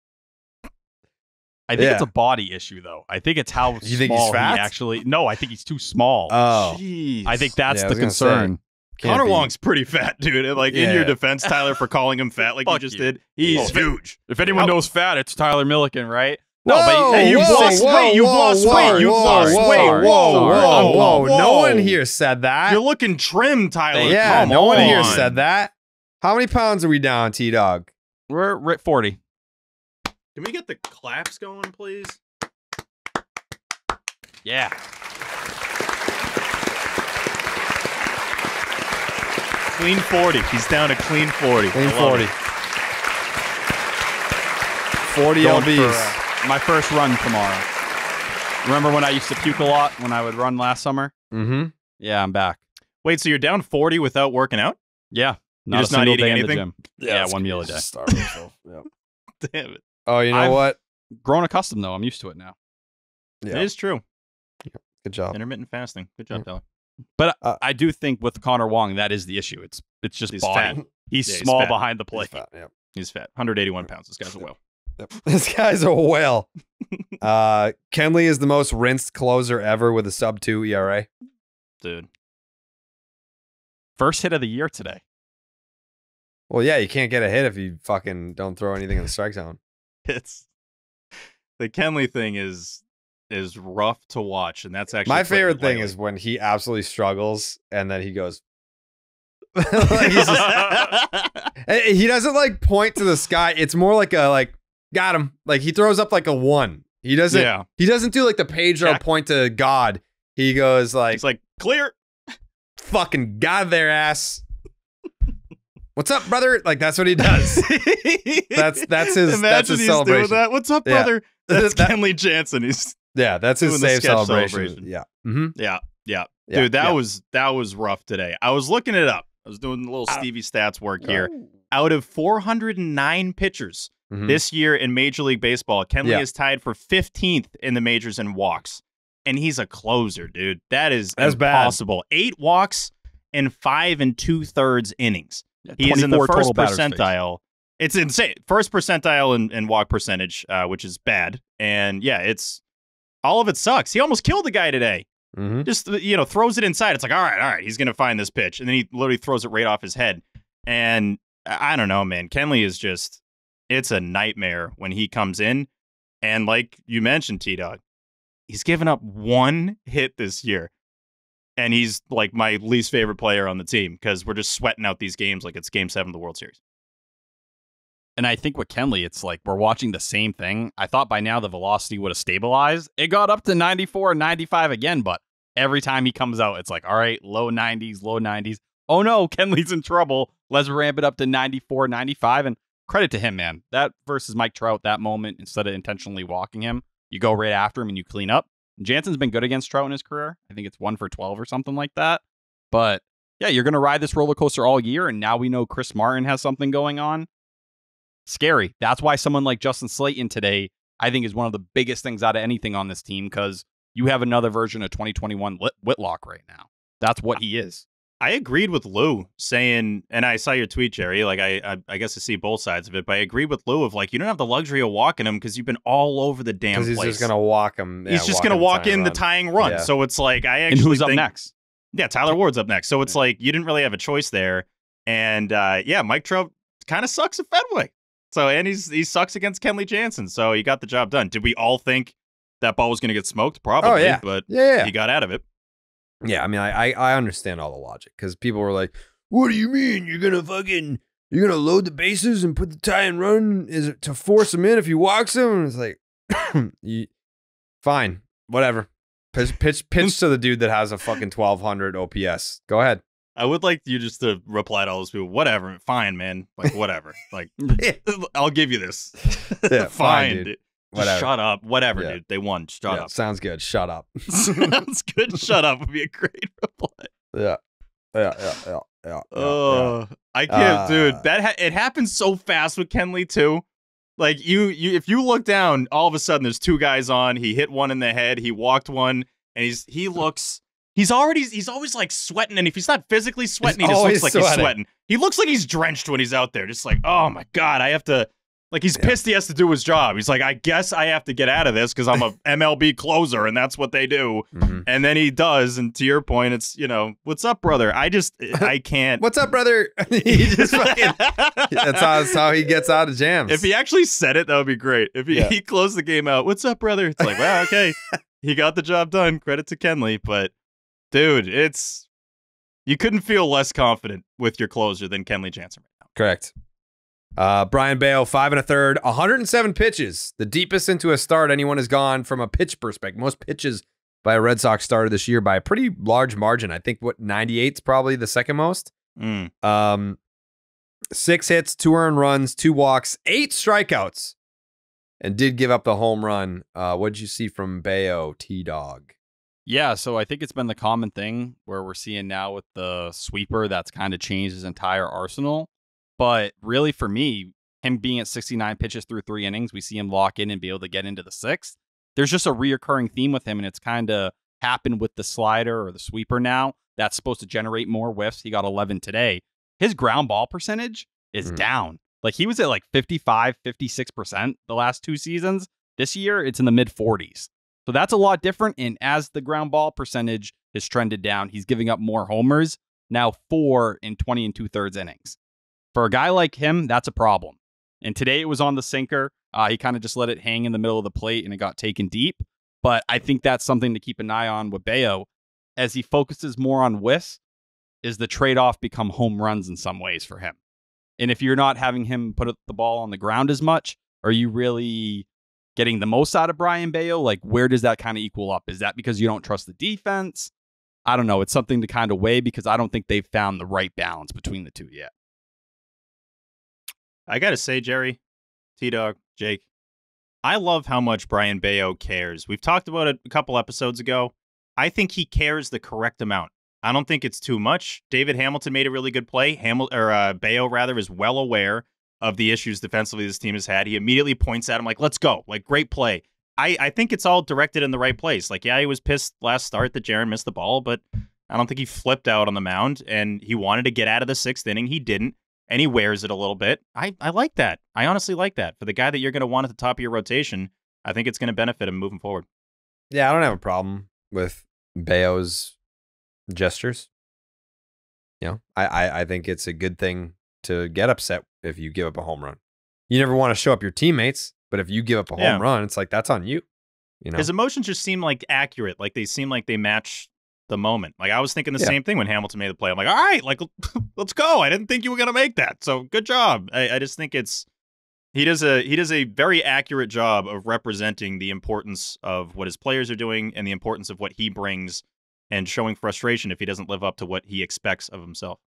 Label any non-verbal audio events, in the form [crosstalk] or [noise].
I think Yeah. it's a body issue though. I think it's how You think he's small fat? he actually. No, I think he's too small. oh, Jeez. I think that's Yeah, the concern. say. Concern. can't Connor be. Wong's pretty fat, dude. And, Like in your defense, Tyler, for calling him fat like you just you. did. He's Oh, huge. If anyone knows fat, it's Tyler Milliken, right? Whoa, No, but hey, you've whoa, lost whoa, weight, you've whoa, lost whoa, weight, you've whoa, lost whoa, weight. Whoa, Whoa, whoa, whoa, whoa. No one here said that. You're looking trim, Tyler. yeah, Come no one here said that. How many pounds are we down, T Dog? We're we're at forty. Can we get the claps going, please? Yeah. Clean 40. He's down to clean 40. Clean 40. it. 40 Going for, uh, my first run tomorrow. Remember when I used to puke a lot when I would run last summer? mm-hmm. Yeah, I'm back. Wait, so you're down 40 without working out? Yeah. Not just not eating in anything? the gym. Yeah, one meal a day. Starve myself. [laughs] Yep. Damn it. Oh, you know I've- what? Grown accustomed though. I'm used to it now. Yeah. It is true. Good job. Intermittent fasting. Good job, Yeah. Tyler. But Uh, I do think with Connor Wong, that is the issue. It's it's just He's body. fat. He's Yeah, he's small fat. behind the plate. He's plate. fat, Yep. He's fat. 181 pounds. This guy's a whale. Yep. [laughs] This guy's a whale. [laughs] uh, Kenley is the most rinsed closer ever with a sub two ERA. Dude. First hit of the year today. Well, yeah, you can't get a hit if you fucking don't throw anything in the strike zone. [laughs] It's the Kenley thing is is rough to watch, and that's actually My favorite thing is when he absolutely struggles and then he goes. [laughs] Like, just- [laughs] Eh, he doesn't like point to the sky. It's more like a like got him. Like he throws up like a one. He doesn't. yeah, He doesn't do like the Pedro Check. point to God. He goes like, it's like clear. fucking God their ass. What's up, brother? Like that's what he does. [laughs] That's- that's his- Imagine that's his he's celebration. doing that. What's up, Yeah. brother? That's That- Kenley Jansen. He's yeah, that's his save celebration. celebration. Yeah. hmm yeah, yeah, Yeah, dude. That yeah. was that was rough today. I was looking it up. I was doing a little Ah. Stevie stats work here. Out of 409 pitchers Mhm. this year in Major League Baseball, Kenley Yeah. is tied for 15th in the majors in walks, and he's a closer, dude. That is That's bad. impossible. Eight walks in five and two thirds innings. He is in the first total batters faced. percentile. It's insane. First percentile in, in walk percentage, uh, which is bad. And yeah, it's all of it sucks. He almost killed the guy today. Mhm. Just you know, throws it inside. It's like, all right, all right, he's gonna find this pitch, and then he literally throws it right off his head. And I I don't know, man. Kenley is just it's a nightmare when he comes in. And like you mentioned, T Dog, he's given up one hit this year. And he's like my least favorite player on the team because we're just sweating out these games like it's game seven of the World Series. And I think with Kenley, it's like we're watching the same thing. I thought by now the velocity would have stabilized. It got up to 94 and 95 again, but every time he comes out, it's like, all right, low 90s, low 90s. Oh no, [laughs] Kenley's in trouble. Let's ramp it up to 94, 95. And credit to him, man. That versus Mike Trout, that moment, instead of intentionally walking him, you go right after him and you clean up. Jansen's been good against Trout in his career. I think it's one for 12 or something like that. But yeah, you're going to ride this roller coaster all year. And now we know Chris Martin has something going on scary. That's why someone like Justin Slaten today, I think, is one of the biggest things out of anything on this team because you have another version of 2021 Whit- Whitlock right now. That's what he is. I agreed with Lou saying, and I saw your tweet, Jerry. Like I, I, I guess I see both sides of it, but I agreed with Lou of like you don't have the luxury of walking him because you've been all over the damn Because place. he's just gonna walk him. He's just gonna walk in the tying run. Yeah. So it's like I And actually who's up next? Yeah, Taylor Ward's up next. So it's like you didn't really have a choice there. And uh, yeah, Mike Trout kind of sucks at Fenway. So and he's he sucks against Kenley Jansen. So he got the job done. Did we all think that ball was going to get smoked? Oh, Probably. Oh, yeah. But Yeah, yeah, he got out of it. yeah. I mean, I, I, I understand all the logic because people were like, "What do you mean you're gonna fucking you're gonna load the bases and put the tie and run? Is it to force him in if he walks him?" And it's like, [coughs] you, fine, whatever. Pitch, pitch, pitch to the dude that has a fucking twelve hundred OPS. Go ahead. I would like you just to reply to all those people. Whatever, fine, man. Like whatever. [laughs] like Yeah, [laughs] I'll give you this. Yeah, [laughs] fine, dude. dude. Whatever. shut up. Whatever, Yeah. dude. They won. Shut Yeah, up. Sounds good. Shut up. Sounds good. Shut up would be a great reply. yeah, yeah, yeah, yeah, yeah. yeah. Oh, I can't, dude. Uh, That ha- it happens so fast with Kenley too. Like you, you, if you look down, all of a sudden there's two guys on. He hit one in the head. He walked one, and he's he looks. He's already he's always like sweating, and if he's not physically sweating, he just looks like he's sweating. sweating. He looks like he's drenched when he's out there. Just like, oh my god, I have to. Like he's Yeah. pissed he has to do his job. He's like, I guess I have to get out of this because I'm a [laughs] MLB closer, and that's what they do. Mhm. And then he does, and to your point, it's you know, what's up, brother? I just I [laughs] can't. What's up, brother? [laughs] he just fucking. That's how, that's how he gets out of jams. If he actually said it, that would be great. If he, Yeah. he closed the game out, what's up, brother? It's like, well, okay, he got the job done. Credit to Kenley, but dude, it's you couldn't feel less confident with your closer than Kenley Jansen right now. Correct. Uh, Brayan Bello, five and a third, 107 pitches, the deepest into a start anyone has gone from a pitch perspective. Most pitches by a Red Sox starter this year by a pretty large margin. I think what 98 is probably the second most. Mm. Um, six hits, two earned runs, two walks, eight strikeouts, and did give up the home run. Uh, what did you see from Bello T Dog? Yeah, so I think it's been the common thing where we're seeing now with the sweeper that's kind of changed his entire arsenal. But really, for me, him being at 69 pitches through three innings, we see him lock in and be able to get into the sixth. There's just a reoccurring theme with him, and it's kind of happened with the slider or the sweeper now. That's supposed to generate more whiffs. He got 11 today. His ground ball percentage is Mhm. down. Like he was at like 55, 56% the last two seasons. This year, it's in the mid 40s. So that's a lot different. And as the ground ball percentage has trended down, he's giving up more homers, now four in 20 and two thirds innings. For a guy like him, that's a problem. And today it was on the sinker. Uh, he kind of just let it hang in the middle of the plate and it got taken deep. But I think that's something to keep an eye on with Bello as he focuses more on whiffs. Is the trade off become home runs in some ways for him? And if you're not having him put the ball on the ground as much, are you really getting the most out of Brayan Bello? Like, where does that kind of equal up? Is that because you don't trust the defense? I don't know. It's something to kind of weigh because I don't think they've found the right balance between the two yet. I gotta say, Jerry, T Dog, Jake, I love how much Brayan Bello cares. We've talked about it a couple episodes ago. I think he cares the correct amount. I don't think it's too much. David Hamilton made a really good play. Hamilton or uh, Bello rather is well aware of the issues defensively this team has had. He immediately points at him like, "Let's go!" Like great play. I I think it's all directed in the right place. Like yeah, he was pissed last start that Jarren missed the ball, but I don't think he flipped out on the mound and he wanted to get out of the sixth inning. He didn't and he wears it a little bit. I, I like that. I honestly like that. For the guy that you're going to want at the top of your rotation, I think it's going to benefit him moving forward. Yeah, I don't have a problem with Bello's gestures. You know, I, I, I think it's a good thing to get upset if you give up a home run. You never want to show up your teammates, but if you give up a home Yeah. run, it's like that's on you. You know, His emotions just seem like accurate. Like they seem like they match the moment. Like I was thinking the Yeah. same thing when Hamilton made the play. I'm like, all right, like [laughs] let's go. I didn't think you were gonna make that. So good job. I, I just think it's he does a he does a very accurate job of representing the importance of what his players are doing and the importance of what he brings and showing frustration if he doesn't live up to what he expects of himself.